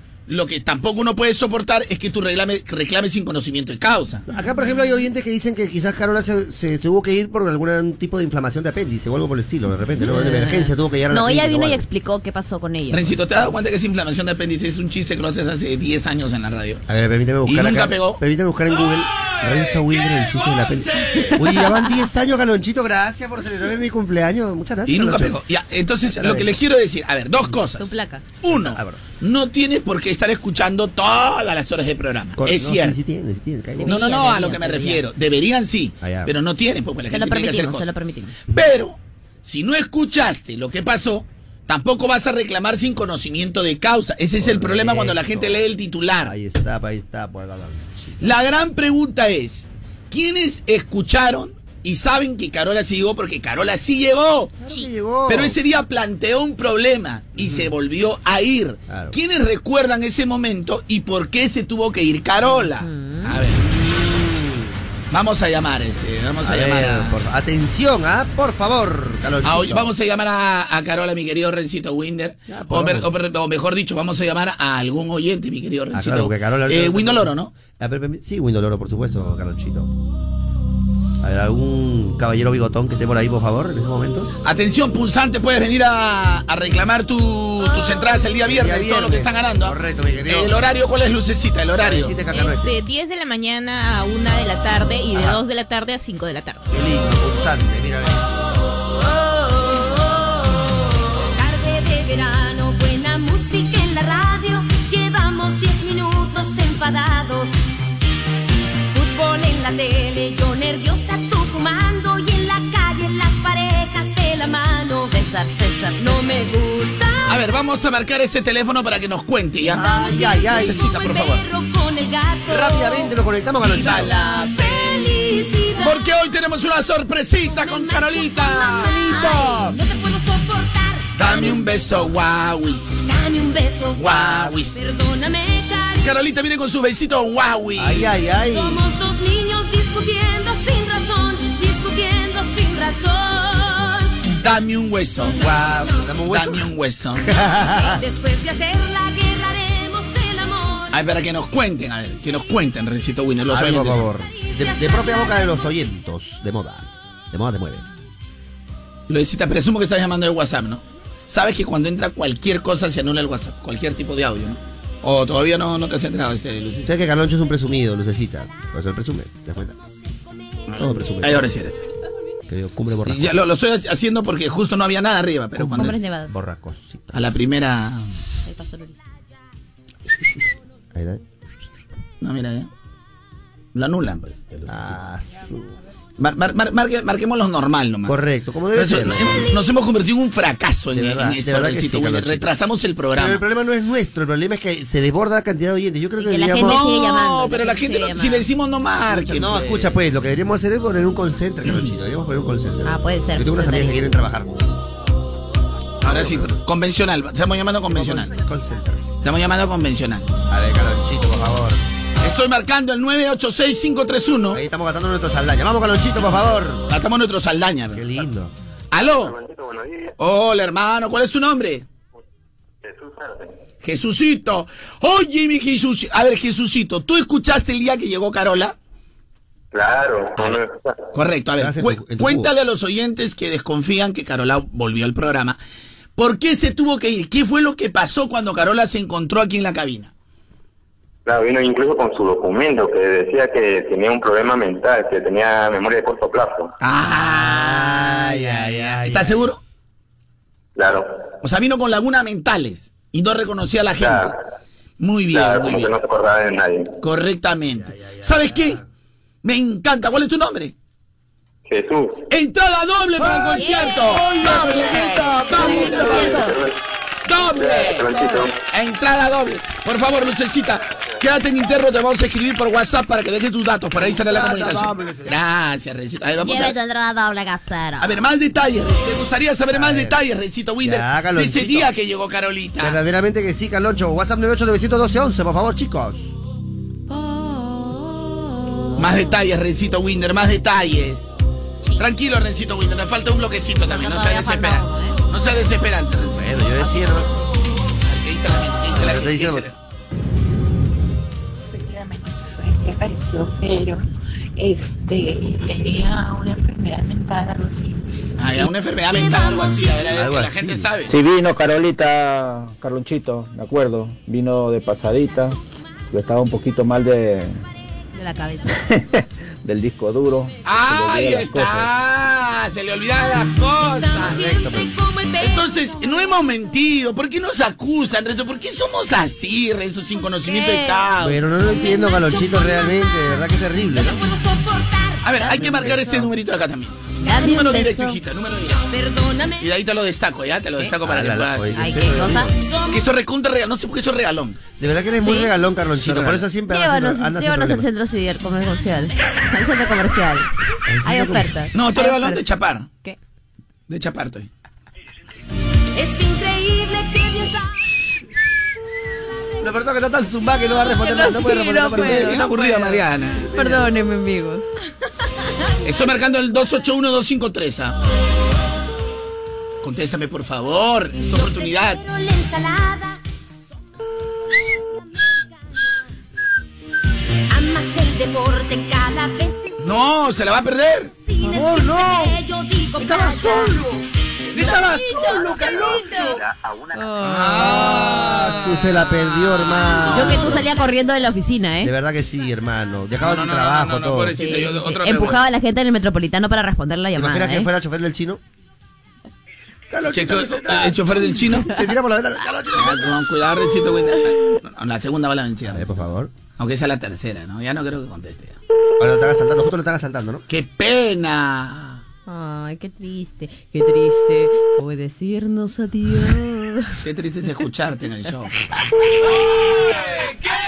lo que tampoco uno puede soportar es que tú reclame- reclames sin conocimiento de causa. Acá, por ejemplo, hay oyentes que dicen que quizás Carola se, se tuvo que ir por algún tipo de inflamación de apéndice o algo por el estilo, de repente, ¿no? Una emergencia tuvo que llegar a la Mm. No, ella clínica o vino y algo. explicó qué pasó con ella. Rencito, ¿te has dado cuenta que esa inflamación de apéndice es un chiste que lo haces hace 10 años en la radio? A ver, permíteme buscar nunca acá. pegó. Permíteme buscar en Google. Renzo Wilder, el chiste de la peli. Oye, ya van 10 años, Galonchito. Gracias por celebrar mi cumpleaños. Muchas gracias. Y nunca Galoncho. pegó. Ya, entonces, lo que les quiero decir, a ver, dos Tu cosas. placa. Uno, Ah, bueno. no tienes por qué estar escuchando todas las horas del programa. Cor- es no, cierto. Sí, sí tiene, sí tiene, caigo. No, no, no, Debería, a lo que me debería. refiero. Deberían sí, Ah, ya. pero no tienen, porque la Se lo gente tiene que hacer permitimos, se cosas. lo permitimos. Pero, si no escuchaste lo que pasó, tampoco vas a reclamar sin conocimiento de causa. Ese es el problema cuando la gente lee el titular. Ahí está, ahí está. pues, por acá, Galonchito. La gran pregunta es, ¿quiénes escucharon y saben que Carola sí llegó? Porque Carola sí llegó. Claro que llegó. Pero ese día planteó un problema y se volvió a ir. Claro. ¿Quiénes recuerdan ese momento y por qué se tuvo que ir Carola? A ver. Vamos a llamar este, vamos a, A ver, llamar a, por fa- atención, ¿ah? Por favor, Galonchito. a- oye, Ah, vamos a llamar a, a Carola, mi querido Rencito Winder. Ya, o, por mer- favor. o per- o mejor dicho, vamos a llamar a algún oyente, mi querido Ah, Rencito. claro, porque Carola. eh, Windoloro, ¿no? Ah, pero permi- sí, Windoloro, por supuesto, Galonchito. A ver, ¿algún caballero bigotón que esté por ahí, por favor, en estos momentos? Atención, pulsante, puedes venir a, a reclamar tu- tus entradas el día viernes, El día todo lo que viernes. están ganando. ¿ah? Correcto, mi querido. El horario, ¿cuál es lucecita? El horario. Decite, Es Cacanueces. de 10 de la mañana a 1 de la tarde y de Ajá. 2 de la tarde a 5 de la tarde. Qué lindo, pulsante, mira. mira. Tarde de verano, buena música en la radio. Llevamos 10 minutos enfadados. Fútbol en la tele, yo nerviosa, tú fumando. Y en la calle, las parejas de la mano. César, César. No me gusta. A ver, vamos a marcar ese teléfono para que nos cuente, ¿ya? Ay, ay, ay. Necesita, Como por el favor. perro con el gato. Rápidamente lo conectamos, Galonchito. Viva la- Felicidad. Porque hoy tenemos una sorpresita con Carolita. Ay, no te puedo soportar. Dame un beso, guauis. Dame un beso. Guauis. Perdóname, cariño. Carolita viene con su besito, guauis. Ay, ay, ay. Somos dos niños discutiendo sin razón, discutiendo sin razón. Dame un hueso, guau. Dame un hueso. Dame un hueso. Eh, Después de hacer la guerra haremos el amor. A ver, para que nos cuenten, a ver, que nos cuenten, Rencito Winner, los A ver, por oyentes. favor. De, de propia boca de los oyentos. De moda. De moda te mueve. Luisita, presumo que estás llamando de WhatsApp, ¿no? Sabes que cuando entra cualquier cosa se anula el WhatsApp, cualquier tipo de audio, ¿no? O todavía no, no te has enterado, este, Luisita. Sé que Carloncho es un presumido, Lucecita. Por eso él presume, ¿te das cuenta? Todo presume. Ahí ahora sí, ahora sí. Que digo, cumbre borrascos. Ya lo, lo estoy haciendo porque justo no había nada arriba, pero cuando. Hombres nevados. Borrascosita. A la primera. Ahí pasó Luli. Ahí está. No, mira, ya. Lo anulan, pues. Ah, su- Mar- mar- mar- marque- marquemos los normal nomás. Correcto, como debe Eso, ser. eh, nos hemos convertido en un fracaso en, De verdad, en de esto, verdad que Rencito sí, Winner. Carlonchito. Retrasamos el Pero el programa. problema no es nuestro, el problema es que se desborda la cantidad de oyentes. Yo creo Y que, que la deberíamos- gente sigue llamando, No, pero la gente, sigue no- si le decimos no marque. No, escucha, pues, lo que deberíamos hacer es poner un call center, Carlonchito. Deberíamos poner un call center. Ah, puede ser, Yo tengo unas funcionaría. amigas que quieren trabajar. Ahora sí, pero convencional. Estamos llamando convencional. Call center. Estamos llamando convencional. A ver, Carlonchito, por favor. Estoy marcando el 986-531. Ahí estamos gastando nuestros saldaña. Vamos, Carlonchito, por favor. Gastamos nuestro saldaña. Qué pero. lindo. ¿Aló? Hola, hermano. ¿Cuál es tu nombre? Jesucito. Oye, mi Jesús. A ver, Jesucito, ¿tú escuchaste el día que llegó Carola? Claro, Correcto, a ver, Estás en cué- tu- en tu cuéntale a los oyentes que desconfían que Carola volvió al programa. ¿Por qué se tuvo que ir? ¿Qué fue lo que pasó cuando Carola se encontró aquí en la cabina? claro, vino incluso con su documento que decía que tenía un problema mental, que tenía memoria de corto plazo. Ay, ay, ay. ¿Estás seguro? Claro, O sea, vino con lagunas mentales y no reconocía a la gente. Claro. Muy bien, claro, muy como que bien. no se acordaba de nadie. Correctamente. ¿Sabes qué? Me encanta. ¿Cuál es tu nombre? Jesús, Entrada doble para el concierto. Doble. Ay, qué cierto. Doble. Franchito, Entrada doble. Por favor, Lucecita, quédate en interno, te vamos a escribir por WhatsApp para que dejes tus datos, para ahí sale la comunicación. Gracias, Rencito. A ver, vamos Lleve tu a, entrada doble casera. a ver, más detalles. ¿Te gustaría saber más detalles, Rencito Winder? Ya, De ese Carloncito. día que llegó Carolita. Verdaderamente que sí, Carloncho. WhatsApp 9891211, por favor, chicos. Más detalles, Rencito Winder, más detalles. Tranquilo, Rencito Winder, nos falta un bloquecito también, no seas Todavía falta desesperante. No seas desesperante, Rencito. Bueno, yo decía, ¿no? ¿Qué dice la gente? ¿Qué dice la Pero gente? te ¿Qué dice- dice la- Efectivamente, su sugerencia apareció, pero este tenía una enfermedad mental, algo así. Ah, ya, una enfermedad mental, algo así, a ver, a ver, Algo que la así. gente sabe. Sí, vino Carolita, Carlonchito, de acuerdo. Vino de pasadita. Yo estaba un poquito mal de, De la cabeza. del disco duro. Ahí Se le olvidan las cosas. está, Ah, se le olvidaban las cosas. Estamos siempre como el perro. Entonces, no hemos mentido. ¿Por qué nos acusan, Renzo? ¿Por qué somos así, Renzo, sin conocimiento de ¿Qué? causa? Pero no lo entiendo, Carlonchito, realmente. De verdad que es terrible, No ¿no? puedo soportar. A ver, hay que marcar este numerito de acá también. Dame número un directo, beso. hijita, número directo. Perdóname. Y de ahí te lo destaco, ya, te lo destaco para Ah, que la, la, puedas. oye. Ay, qué cosa. Que esto es recontra regalón, no sé por qué eso es regalón. De verdad que eres muy Sí. regalón, Carlonchito. Por eso siempre andas Llévanos, sin- andas sin llévanos al problemas. centro civil- comercial. Al centro comercial. Hay ofertas. No, tú Hay eres regalón de ofertas. chapar. ¿Qué? De chapar, estoy. Es increíble que bien sabes. La persona que está tan zumbada que no va a responder, no, no puede responder. No puede. Bien aburrida, Mariana. Perdónenme, amigos. Estoy marcando el 281-253. ah. Contéstame, por favor. Es tu oportunidad. Pero la ensalada. Amas el deporte cada vez. es- No, se la va a perder. Cine Oh, favor, no. siempre Yo digo Estaba playa. solo. Estaba solo, Carloncho. Ah, su- se la perdió, hermano. Yo que tú salía corriendo de la oficina, De ¿eh? verdad que sí, hermano. Dejaba No, no, tu no, no, trabajo, no, no, todo. pobrecito. Sí, yo- otro me Empujaba a la gente en el metropolitano para responder la ¿Te llamada. imaginas que ¿eh? fuera el chofer del chino? Que- Carlonchito, que se ¿El chofer del chino? se tira por la ventana. Carlonchito. Ah, Con cuidado, Rencito, güey. No, no, La segunda va la vencida. A ver, por favor. Aunque sea la tercera, ¿no? Ya no creo que conteste. ya. Ahora lo están asaltando, justo lo están asaltando, ¿no? ¡Qué pena! Ay, qué triste, qué triste. Puede decirnos adiós. Qué triste es escucharte en el show.